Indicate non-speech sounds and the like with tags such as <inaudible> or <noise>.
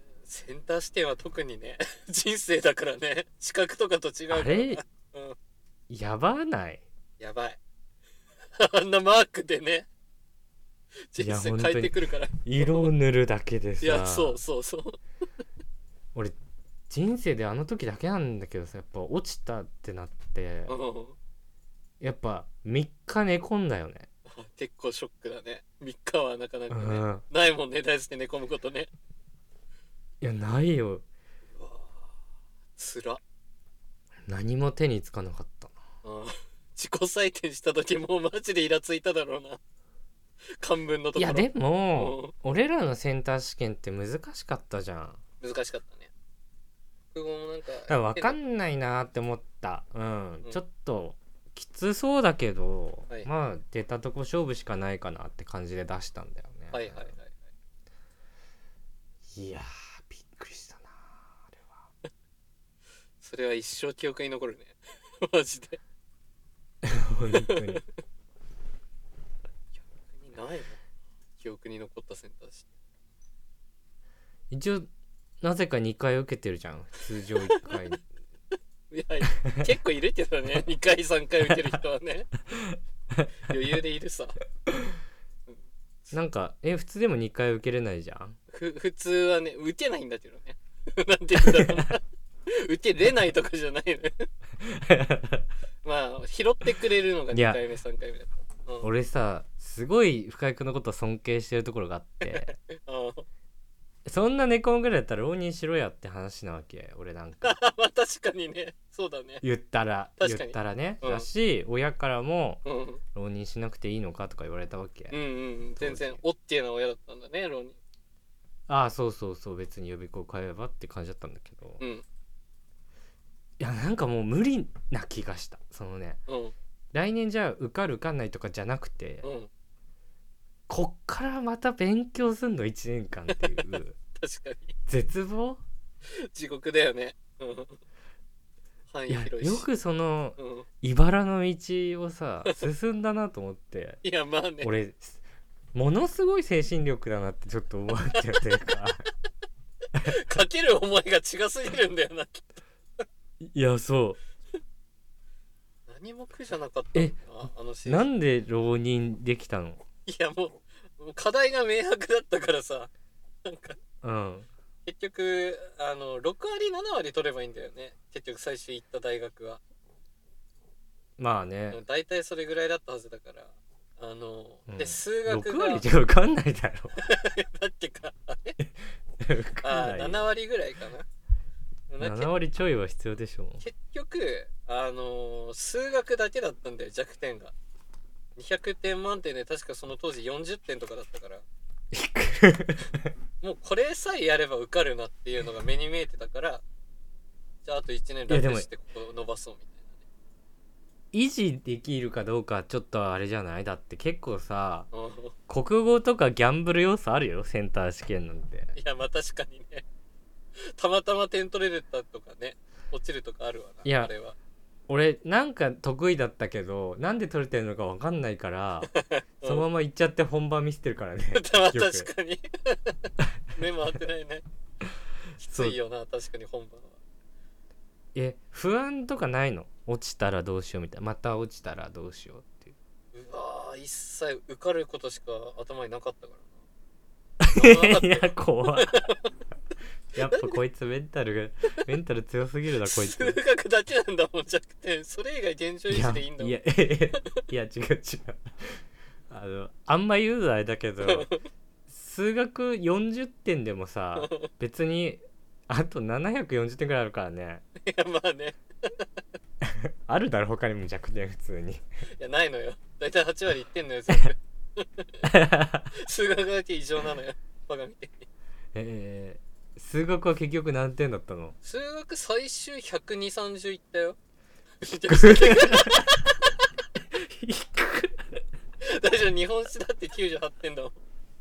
センター試験は特にね <laughs> 人生だからね資格とかと違うかあられうんやばないやばい <laughs> あんなマークでね人いや生変えてくるからい色を塗るだけでさやそうそうそう俺人生であの時だけなんだけどさやっぱ落ちたってなってうんやっぱ3日寝込んだよねあ結構ショックだね3日はなかなかね、うんないもんね大好き寝込むことねいやないよつら、何も手につかなかったうん、自己採点した時もうマジでイラついただろうな漢文のといころやでも、うん俺らのセンター試験って難しかったじゃん難しかったね国語もなんかだから分かいんないなーって思ったうん、うんちょっときつそうだけど、はいまあ出たとこ勝負しかないかなって感じで出したんだよねはいはいはいいやーびっくりしたなあれはそれは一生記憶に残るね <laughs> マジで本当に記憶にないもん記憶に残ったセンター試験一応なぜか2回受けてるじゃん通常1回 <laughs> いや結構いるけどね2回3回受ける人はね余裕でいるさなんかえ普通でも2回受けれないじゃんふ普通はね受けないんだけどね <laughs> なんて言うんだろうな <laughs> 受けれないとかじゃないねまあ拾ってくれるのがいや2回目3回目だから、うん、俺さすごい深井君のことを尊敬してるところがあってあそんな寝込むぐらいだったら浪人しろやって話なわけ俺なん <laughs> かあ <laughs> まあ確かにねそうだね言ったら確か言にったらね、うんだし親からもうんうん「浪人しなくていいのか?」とか言われたわけ、うん全然そうオッケーな親だったんだねロニああそうそうそう別に予備校通えばって感じだったんだけど、ーういんやなんかもう無理な気がしたそのねうん来年じゃあ受かる受かんないとかじゃなくて、うんこっからまた勉強すんの1年間っていう <laughs> 確か絶望に地獄だよねうん範い囲や広いしよくそのうん、茨の道をさ進んだなと思っていやまあね俺ものすごい精神力だなってちょっと思っちゃうという <laughs> かかける思いが違すぎるんだよないやそ何も苦じゃなかったんだなあのうシーなズンんで浪人できたのいやもうもう課題が明白だったからさなんかうん結局あの6割7割取ればいいんだよね結局最初行った大学はまあねうん大体それぐらいだったはずだからあの、うんで数学6が割じゃ分かんないだろだってかあれ <laughs> 分かあんない7割ぐらいかなな7割ちょいは必要でしょ結局あのー数学だけだったんだよ弱点が200点満点で確かその当時40点とかだったからもうこれさえやれば受かるなっていうのが目に見えてたからじゃああと1年いやでも楽してここ伸ばそうみたい維持できるかどうかちょっとあれじゃないだって結構さな <laughs> うん国語とかギャンブル要素あるよセンター試験なんていやまあ確かにねたまたま点取れるたとかね落ちるとかあるわないやあれは <laughs> 俺なんか得意だったけどなんで取れてるのか分かんないから <laughs> そのまま行っちゃって本番見せてるからね <laughs> まあよく確かに <laughs> 目も当てないねきついよな確かに本番はえ不安とかないの落ちたらどうしようみたいなまた落ちたらどうしようっていううわー一切受かることしか頭になかったかいらなや <laughs> 怖い <laughs> やっぱこいつメンタルがメンタル強すぎるなこいつ数 <laughs> 学だけなんだもん弱点それ以外現状維い持やでいいんだもんいやいや違う違うあのあんま言うのあれだけど数学40点でもさ別にあと740点ぐらいあるからねいやまあねあるだろ他にも弱点普通にいやないのよ大体8割いってんのよ全部数学だけ異常なのよバカみたいにえー、数学は結局何点だった <laughs> の数学最終12030いったよ大丈夫日本史だって98点だもん